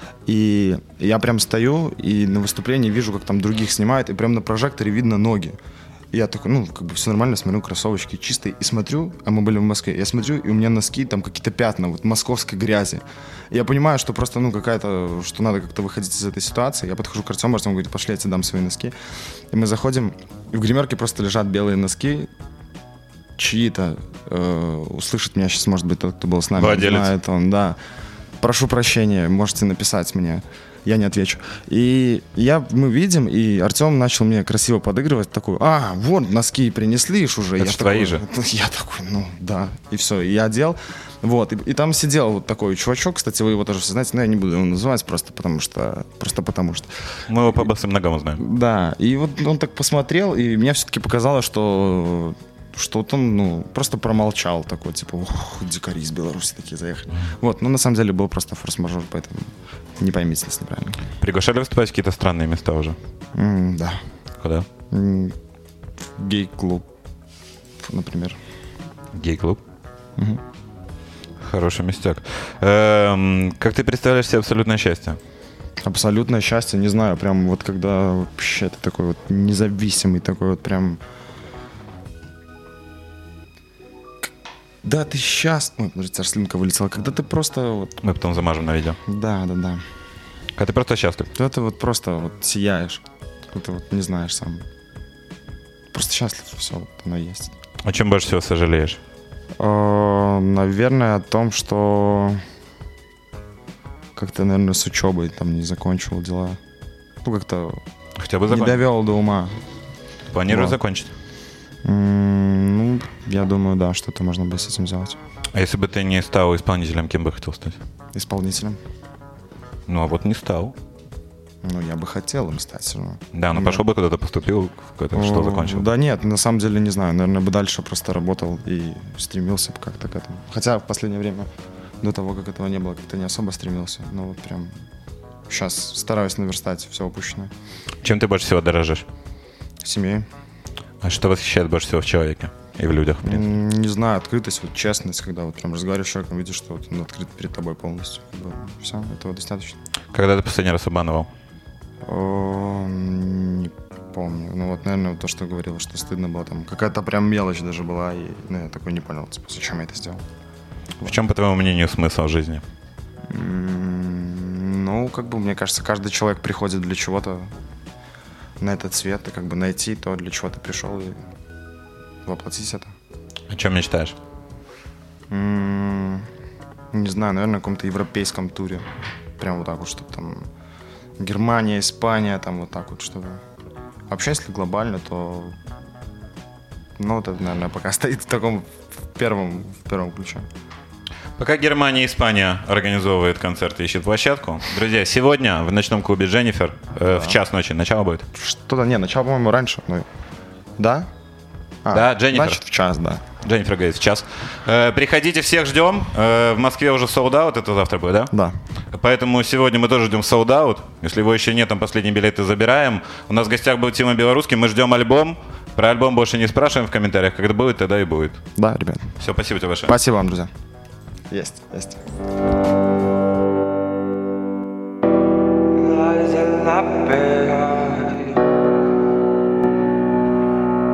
и я прям стою, и на выступлении вижу, как там других снимают, и прям на прожекторе видно ноги. И я такой, ну, как бы все нормально, смотрю, кроссовочки чистые, и смотрю, а мы были в Москве, я смотрю, и у меня носки, там какие-то пятна, вот московской грязи. И я понимаю, что просто, ну, какая-то, что надо как-то выходить из этой ситуации. Я подхожу к Артему, Артем говорит, пошли, я тебе дам свои носки. И мы заходим, и в гримерке просто лежат белые носки, чьи-то, э, услышит меня сейчас, может быть, тот, кто был с нами, Владелец. знает он, да. Прошу прощения, можете написать мне. Я не отвечу. И я, мы видим, и Артем начал мне красиво подыгрывать, такой, а, вот, носки принесли ж уже. Это я ж твои такой, же. Я такой, ну, да. И все, и я одел. Вот, и, и там сидел вот такой чувачок, кстати, вы его тоже все знаете, но я не буду его называть просто потому что, просто потому что. Мы его по босым ногам узнаем. Да, и вот он так посмотрел, и мне все-таки показалось, что что вот он, ну, просто промолчал такой, типа, ух, дикари из Беларуси такие заехали. Вот, но на самом деле был просто форс-мажор, поэтому не поймите нас неправильно. Приглашали выступать в какие-то странные места уже? М, да. Куда? М, в Гей-клуб, например. Гей-клуб. Мгм. Хороший местяк. Эм, как ты представляешь себе абсолютное счастье? Абсолютное счастье, не знаю, прям вот когда вообще ты такой вот независимый, такой вот прям... Да, ты сейчас... Ой, смотрите, аж слюнка вылетела. Когда ты просто вот... Мы потом замажем на видео. Да, да, да. Когда ты просто счастлив. Когда ты вот просто вот сияешь. Когда ты вот не знаешь сам. Просто счастлив, все, вот оно есть. О чем больше всего сожалеешь? Э, Наверное, о том, что как-то, наверное, с учебой там не закончил дела. Ну, как-то Хотя бы не закончить. довел до ума. Планирую Да. закончить. М, Ну, я думаю, да, что-то можно было с этим сделать. А если бы ты не стал исполнителем, кем бы хотел стать? Исполнителем. Ну, а вот не стал. Ну, я бы хотел им стать. всё равно. Да, ну Да. пошел бы куда-то поступил, в какое-то- О, что закончил. Да нет, на самом деле не знаю. Наверное, бы дальше просто работал и стремился бы как-то к этому. Хотя в последнее время до того, как этого не было, как-то не особо стремился. Но вот прям сейчас стараюсь наверстать все упущенное. Чем ты больше всего дорожишь? Семьей. А что восхищает больше всего в человеке и в людях, в принципе? М, Не знаю, открытость, вот честность, когда вот прям разговариваешь с человеком, видишь, что вот он открыт перед тобой полностью. Все, этого достаточно. Когда ты последний раз обманывал? О, Эм, Не помню. Ну вот, наверное, вот то, что говорила, что стыдно было там. Какая-то прям мелочь даже была. И, ну, я такой не понял, типа, зачем я это сделал. В чем, по твоему мнению, смысл жизни? М, Ну, как бы, мне кажется, каждый человек приходит для чего-то на этот свет, и как бы найти то, для чего ты пришел, и воплотить это. О чем мечтаешь? М, Не знаю, наверное, на каком-то европейском туре. Прям вот так вот, чтобы там Германия, Испания, там вот так вот что-то. Вообще, если глобально, то... Ну, вот это, наверное, пока стоит в таком в первом, в первом ключе. Пока Германия и Испания организовывают концерт и ищет площадку. Друзья, сегодня в ночном клубе Дженнифер э, в час ночи. Начало будет? Что-то, не, начало, по-моему, раньше. но- Да? А, Да, Дженнифер. Значит, в час, да. Дженнифер говорит, в час. Э, приходите, всех ждем. Э, в Москве уже солдат, это завтра будет, да? Да. Поэтому сегодня мы тоже ждем солдаут. Если его еще нет, там последние билеты забираем. У нас в гостях был Тима Белорусский, мы ждем альбом. Про альбом больше не спрашиваем в комментариях. Когда будет, тогда и будет. Да, ребят. Все, спасибо тебе большое. Спасибо вам, друзья. Есть, есть. Lies in my bed.